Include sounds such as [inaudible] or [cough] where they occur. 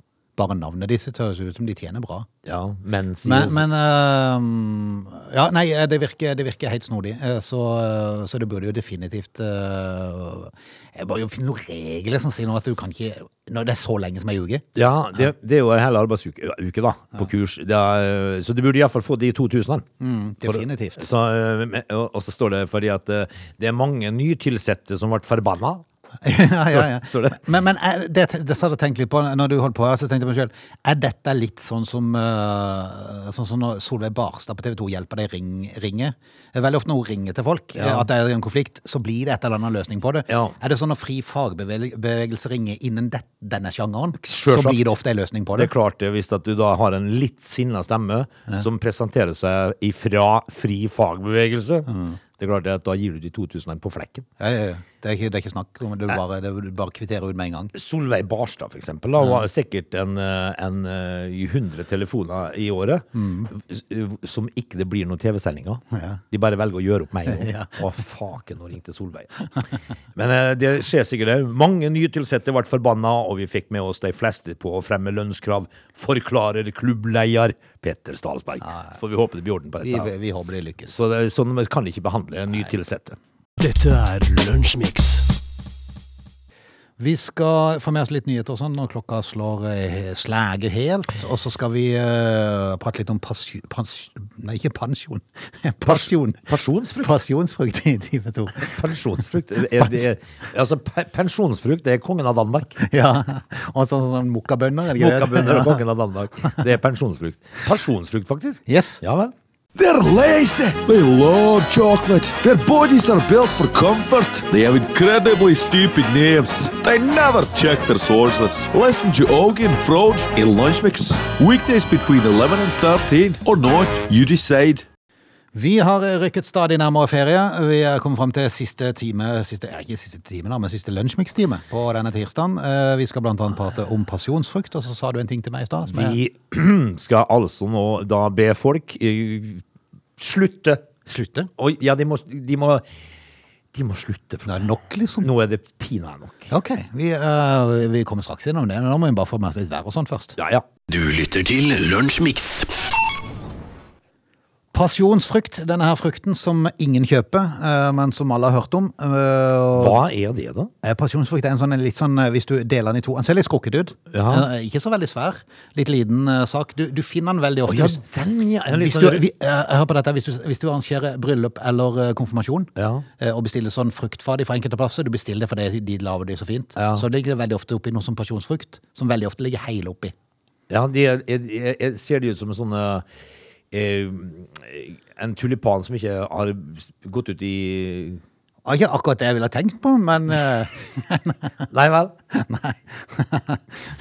Bare navnet disse høres ut som de tjener bra. Ja, men, Men, men uh, Ja, nei, det virker, det virker helt snodig. eh, Så, så det burde jo definitivt uh, Jeg bør jo finne noen regler som sier noe at du kan ikke Når det er så lenge som ei uke. Ja, det, det er jo en hel arbeidsuke uke da, på kurs. Det er, så du burde iallfall få de 2000. Mm, definitivt. Så, eh, og, så står det fordi at eh, det er mange nytilsette som ble forbanna. [laughs] ja, ja, ja. Står det? Men, men er, det, det satt jeg tenkt litt på når du holdt på her, så tenkte jeg meg selv, er dette litt sånn som, uh, sånn som når Solveig Barstad på TV 2 hjelper deg ring, ringe? Veldig ofte når hun ringer til folk, Ja. at det er en konflikt, så blir det et eller annet løsning på det. Ja. Er det sånn når fri fagbevegelse ringer innen det, denne sjangeren, så Selvsagt. blir det ofte en løsning på Det det? er klart det, hvis at du da har en litt sinna stemme som presenterer seg ifra fri fagbevegelse. Det er klart at Da gir du de 2000 på flekken. Ja, ja, ja. Det, er ikke, det er ikke snakk om det, er bare, det er bare kvitterer ut med en gang. Solveig Barstad, for eksempel, da, har sikkert en, eh, en eh, 100 telefoner i året mm. som ikke det blir noen TV-sendinger. De bare velger å gjøre opp meg nå. [laughs] Ja. Å, faken, nå ringte Solveig. Men eh, det skjer sikkert det. Mange nytilsatte ble forbanna, og vi fikk med oss de fleste på å fremme lønnskrav, forklarer klubbleder Petter Stalsberg. Så får vi håpe det blir orden på dette. vi håper det lykkes. Så det, sånn kan de ikke behandle nytilsatte. Dette er Lunsjmix. Vi skal få med oss litt nyheter og sånn når klokka slår eh, slaget helt. Og så skal vi uh, prate litt om pasjon... Pas, nei, ikke pensjon. [laughs] Pasjon. Pasjonsfrukt? Pasjonsfrukt [laughs] i time to. Pensjonsfrukt? Er, det, altså, pensjonsfrukt det er kongen av Danmark. [laughs] Ja. Og sånn sånn mokkabønner, er? Mokkabønner og kongen av Danmark. Det er pensjonsfrukt. Pasjonsfrukt, faktisk. Yes. Ja vel. They're lazy. They love chocolate. Their bodies are built for comfort. They have incredibly stupid names. They never check their sources. Listen to Augie and Frode in Lunch Mix. Weekdays between 11 and 13 or not, you decide. Vi har rykket stadig nærmere ferie. Vi er kommet frem til siste time, siste, ikke siste time da, men siste lunsjmix-time på denne tirsdagen. Eh, Vi skal annet prate om pasjonsfrukt, og så sa du en ting til meg i stad. Vi [clears throat] skal altså nå da be folk eh, slutte. Slutte? Og, ja, de må, de må, de må slutte. Det er nok, liksom. Nå er det pinadø nok. Ok, vi, uh, vi kommer straks innom det. men Nå må vi bare få med oss litt vær og sånn først. Ja, ja. Du lytter til Lunsjmix. Pasjonsfrukt, denne her frukten som ingen kjøper, eh, men som alle har hørt om. Eh, Hva er det, da? Eh, Pasjonsfrukt er en sånn litt sånn, hvis du deler den i to, den ser litt skrukket ut. Ja. Ikke så veldig svær, litt liten sak. Du, du finner den veldig ofte. Ja, den, ja. Hvis du, sånn- vi, eh, hør på dette, hvis du, hvis du arrangerer bryllup eller konfirmasjon Ja. og bestiller sånn fruktfadig fra enkelte plasser, du bestiller det fordi de lager det så fint, så ligger det veldig ofte oppi noe som pasjonsfrukt, som veldig ofte ligger hele oppi. Ja, de er, jeg, jeg ser det ut som en sånn eh, eh, En tulipan som ikke har gått ut i Det ikke akkurat det jeg ville tenkt på, men eh, [laughs] Nei vel? [laughs] Nei.